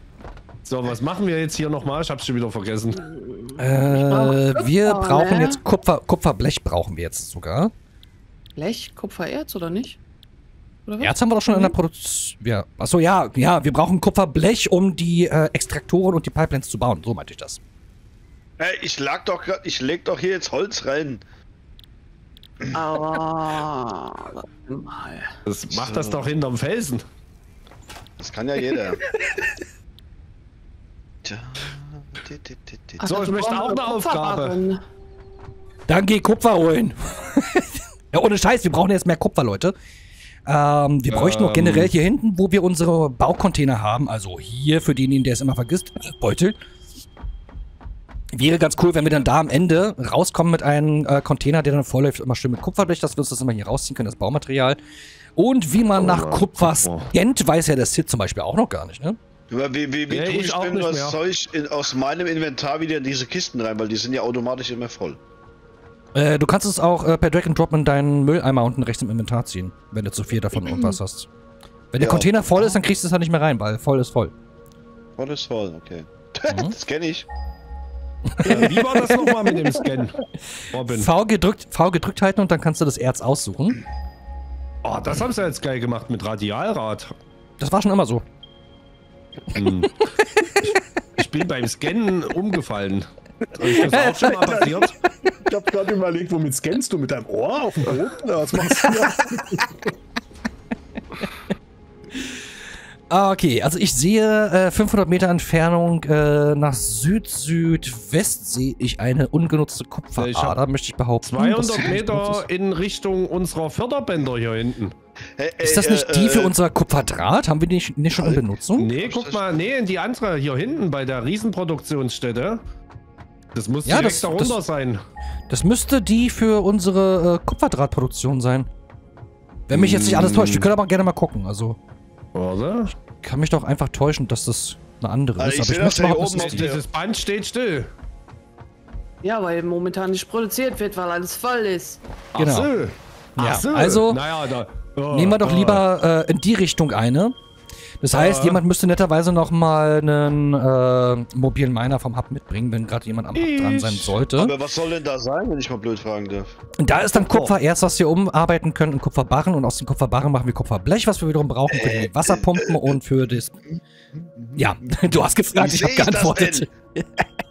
So, was machen wir jetzt hier nochmal? Ich hab's schon wieder vergessen. Äh, wir brauchen ne? jetzt Kupfer, Kupferblech brauchen wir jetzt sogar. Blech, Kupfererz oder nicht? Oder was? Erz haben wir doch schon in der Produktion. Ja. Achso, ja, ja, wir brauchen Kupferblech, um die äh, Extraktoren und die Pipelines zu bauen. So meinte ich das. Ey, ich lag doch grad, ich leg doch hier jetzt Holz rein. Aber. warte mal. Das macht das doch hinterm Felsen. Das kann ja jeder. Ach, So, ich möchte auch eine Aufgabe. Dann geh Kupfer holen. ja, ohne Scheiß, wir brauchen jetzt mehr Kupfer, Leute. Ähm, wir bräuchten noch Ähm. generell hier hinten, wo wir unsere Baucontainer haben, also hier für denjenigen, der es immer vergisst, Beutel. Wäre ganz cool, wenn wir dann da am Ende rauskommen mit einem äh, Container, der dann vollläuft, immer schön mit Kupferblech, dass wir uns das immer hier rausziehen können, das Baumaterial. Und wie man Oh nach ja, Kupfer scannt, weiß ja der Sid zum Beispiel auch noch gar nicht, ne? Wie, wie, wie Nee, tue ich ich auch denn was mehr. Zeug in, aus meinem Inventar wieder in diese Kisten rein, weil die sind ja automatisch immer voll. Äh, du kannst es auch äh, per Drag and Drop in deinen Mülleimer unten rechts im Inventar ziehen, wenn du zu viel davon irgendwas hast. Wenn der Ja. Container voll ist, dann kriegst du es halt nicht mehr rein, weil voll ist voll. Voll ist voll, okay. Mhm. das kenne ich. Äh, wie war das nochmal mit dem Scan? Robin. V gedrückt, V gedrückt halten und dann kannst du das Erz aussuchen. Oh, das haben sie jetzt geil gemacht mit Radialrad. Das war schon immer so. Hm. Ich, ich bin beim Scannen umgefallen. Ist das auch schon mal passiert? Ich hab gerade überlegt, womit scannst du? Mit deinem Ohr auf dem Boden? Oder was machst du da? Ah, Okay, also ich sehe äh, 500 Meter Entfernung äh, nach Süd-Südwest sehe ich eine ungenutzte Kupferader, möchte ich behaupten. 200 dass die nicht benutzt Meter in Richtung unserer Förderbänder hier hinten. Hey, Ist das nicht äh, die für äh, unser Kupferdraht? Haben wir die nicht, nicht schon in Benutzung? Nee, guck mal, nee, in die andere hier hinten bei der Riesenproduktionsstätte. Das muss Ja, direkt das- darunter das- sein. Das müsste die für unsere äh, Kupferdrahtproduktion sein. Wenn mich jetzt nicht alles täuscht, wir können aber gerne mal gucken. Also Oder? kann mich doch einfach täuschen, dass das eine andere Also ist. ich Aber ich möchte behaupten, oben auf Dieses Band steht still. Ja, weil momentan nicht produziert wird, weil alles voll ist. Genau. Ach so. Ach Ja, so. also naja, da, oh, Nehmen wir doch oh. lieber äh, in die Richtung eine. Das heißt, Ja. jemand müsste netterweise noch mal einen äh, mobilen Miner vom Hub mitbringen, wenn gerade jemand am Hub dran sein sollte. Aber was soll denn da sein, wenn ich mal blöd fragen darf? Und da ist dann Kupfererz, was wir umarbeiten können, und Kupferbarren. Und aus den Kupferbarren machen wir Kupferblech, was wir wiederum brauchen für die Wasserpumpen und für das. Ja, du hast gefragt, ich habe ich das geantwortet.